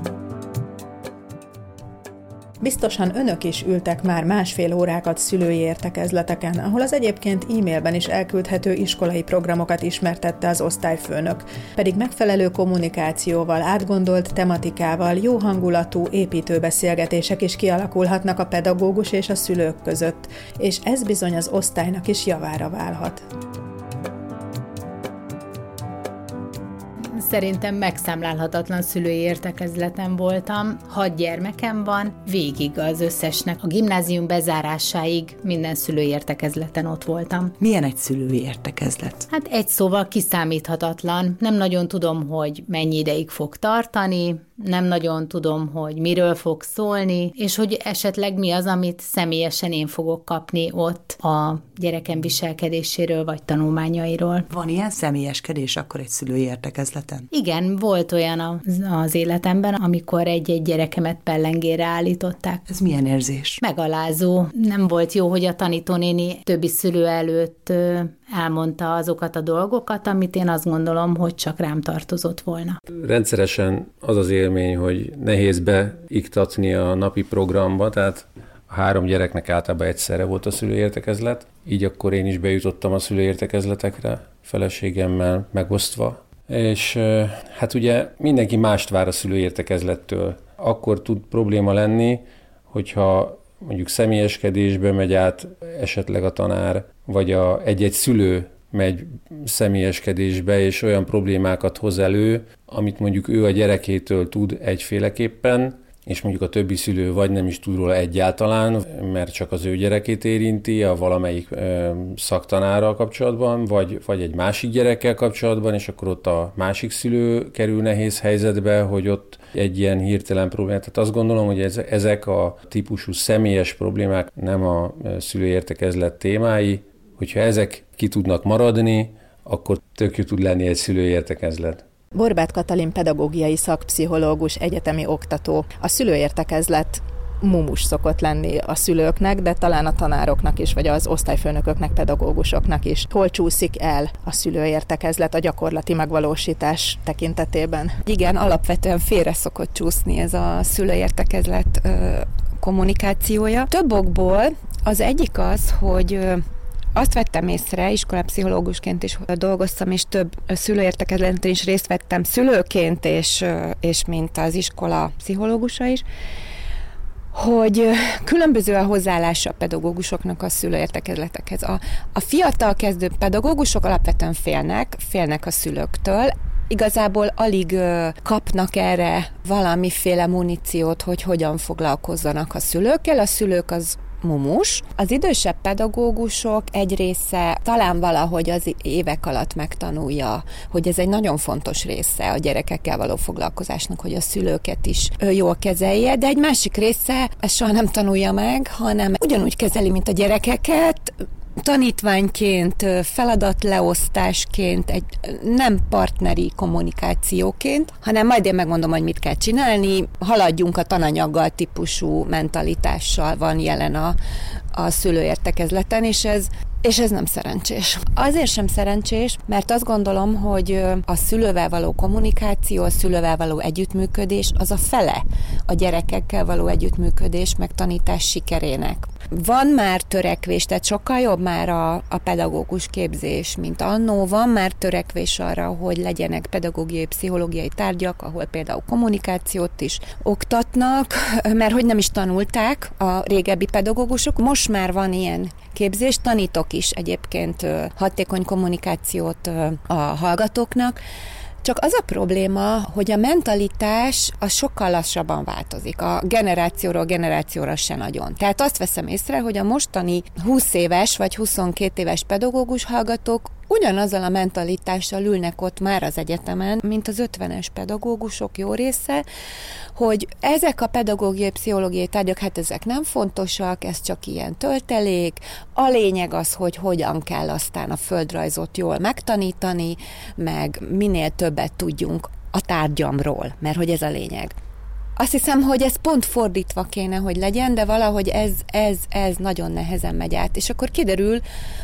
Biztosan önök is ültek már másfél órákat szülői értekezleteken, ahol az egyébként e-mailben is elküldhető iskolai programokat ismertette az osztályfőnök, pedig megfelelő kommunikációval, átgondolt tematikával, jó hangulatú, építő beszélgetések is kialakulhatnak a pedagógus és a szülők között, és ez bizony az osztálynak is javára válhat. Szerintem megszámlálhatatlan szülői értekezleten voltam, hat gyermekem van, végig az összesnek. A gimnázium bezárásáig minden szülői értekezleten ott voltam. Milyen egy szülői értekezlet? Hát egy szóval kiszámíthatatlan. Nem nagyon tudom, hogy mennyi ideig fog tartani, nem nagyon tudom, hogy miről fog szólni, és hogy esetleg mi az, amit személyesen én fogok kapni ott a gyerekem viselkedéséről vagy tanulmányairól. Van ilyen személyeskedés akkor egy szülői értekezleten? Igen, volt olyan az, az életemben, amikor egy-egy gyerekemet pellengére állították. Ez milyen érzés? Megalázó. Nem volt jó, hogy a tanítónéni többi szülő előtt elmondta azokat a dolgokat, amit én azt gondolom, hogy csak rám tartozott volna. Rendszeresen az az élmény, hogy nehéz beiktatni a napi programba, tehát a három gyereknek általában egyszerre volt a szülőértekezlet, így akkor én is bejutottam a szülőértekezletekre, feleségemmel megosztva, és hát ugye mindenki mást vár a szülőértekezlettől. Akkor tud probléma lenni, hogyha mondjuk személyeskedésbe megy át esetleg a tanár, vagy a, egy-egy szülő megy személyeskedésbe, és olyan problémákat hoz elő, amit mondjuk ő a gyerekétől tud egyféleképpen, és mondjuk a többi szülő vagy nem is tud róla egyáltalán, mert csak az ő gyerekét érinti a valamelyik ö, szaktanárral kapcsolatban, vagy, vagy egy másik gyerekkel kapcsolatban, és akkor ott a másik szülő kerül nehéz helyzetbe, hogy ott egy ilyen hirtelen problémát. Tehát azt gondolom, hogy ez, ezek a típusú személyes problémák nem a szülőértekezlet témái, hogyha ezek ki tudnak maradni, akkor tök jó tud lenni egy szülőértekezlet. Borbát Katalin pedagógiai szakpszichológus, egyetemi oktató. A szülőértekezlet mumus szokott lenni a szülőknek, de talán a tanároknak is, vagy az osztályfőnököknek, pedagógusoknak is. Hol csúszik el a szülőértekezlet a gyakorlati megvalósítás tekintetében? Igen, alapvetően félre szokott csúszni ez a szülőértekezlet kommunikációja. Több okból az egyik az, hogy azt vettem észre, iskolapszichológusként is dolgoztam, és több szülőértekezleten is részt vettem szülőként, és, és mint az iskola pszichológusa is, hogy különböző a hozzáállása a pedagógusoknak a szülőértekezletekhez. A, a fiatal kezdő pedagógusok alapvetően félnek, félnek a szülőktől, igazából alig kapnak erre valamiféle muníciót, hogy hogyan foglalkozzanak a szülőkkel. A szülők az mumus. Az idősebb pedagógusok egy része talán valahogy az évek alatt megtanulja, hogy ez egy nagyon fontos része a gyerekekkel való foglalkozásnak, hogy a szülőket is jól kezelje, de egy másik része ezt soha nem tanulja meg, hanem ugyanúgy kezeli, mint a gyerekeket, tanítványként, feladatleosztásként, egy nem partneri kommunikációként, hanem majd én megmondom, hogy mit kell csinálni, haladjunk a tananyaggal típusú mentalitással van jelen a, a szülőértekezleten, és ez és ez nem szerencsés. Azért sem szerencsés, mert azt gondolom, hogy a szülővel való kommunikáció, a szülővel való együttműködés az a fele a gyerekekkel való együttműködés, meg tanítás sikerének. Van már törekvés, tehát sokkal jobb már a, a pedagógus képzés, mint annó. Van már törekvés arra, hogy legyenek pedagógiai, pszichológiai tárgyak, ahol például kommunikációt is oktatnak, mert hogy nem is tanulták a régebbi pedagógusok. Most már van ilyen képzés, tanítok is egyébként hatékony kommunikációt a hallgatóknak, csak az a probléma, hogy a mentalitás az sokkal lassabban változik. A generációról generációra se nagyon. Tehát azt veszem észre, hogy a mostani 20 éves vagy 22 éves pedagógus hallgatók ugyanazzal a mentalitással ülnek ott már az egyetemen, mint az 50-es pedagógusok jó része, hogy ezek a pedagógiai, pszichológiai tárgyak, hát ezek nem fontosak, ez csak ilyen töltelék. A lényeg az, hogy hogyan kell aztán a földrajzot jól megtanítani, meg minél többet tudjunk a tárgyamról, mert hogy ez a lényeg. azt hiszem, hogy ez pont fordítva kéne, hogy legyen, de valahogy ez, ez, ez nagyon nehezen megy át. És akkor kiderül,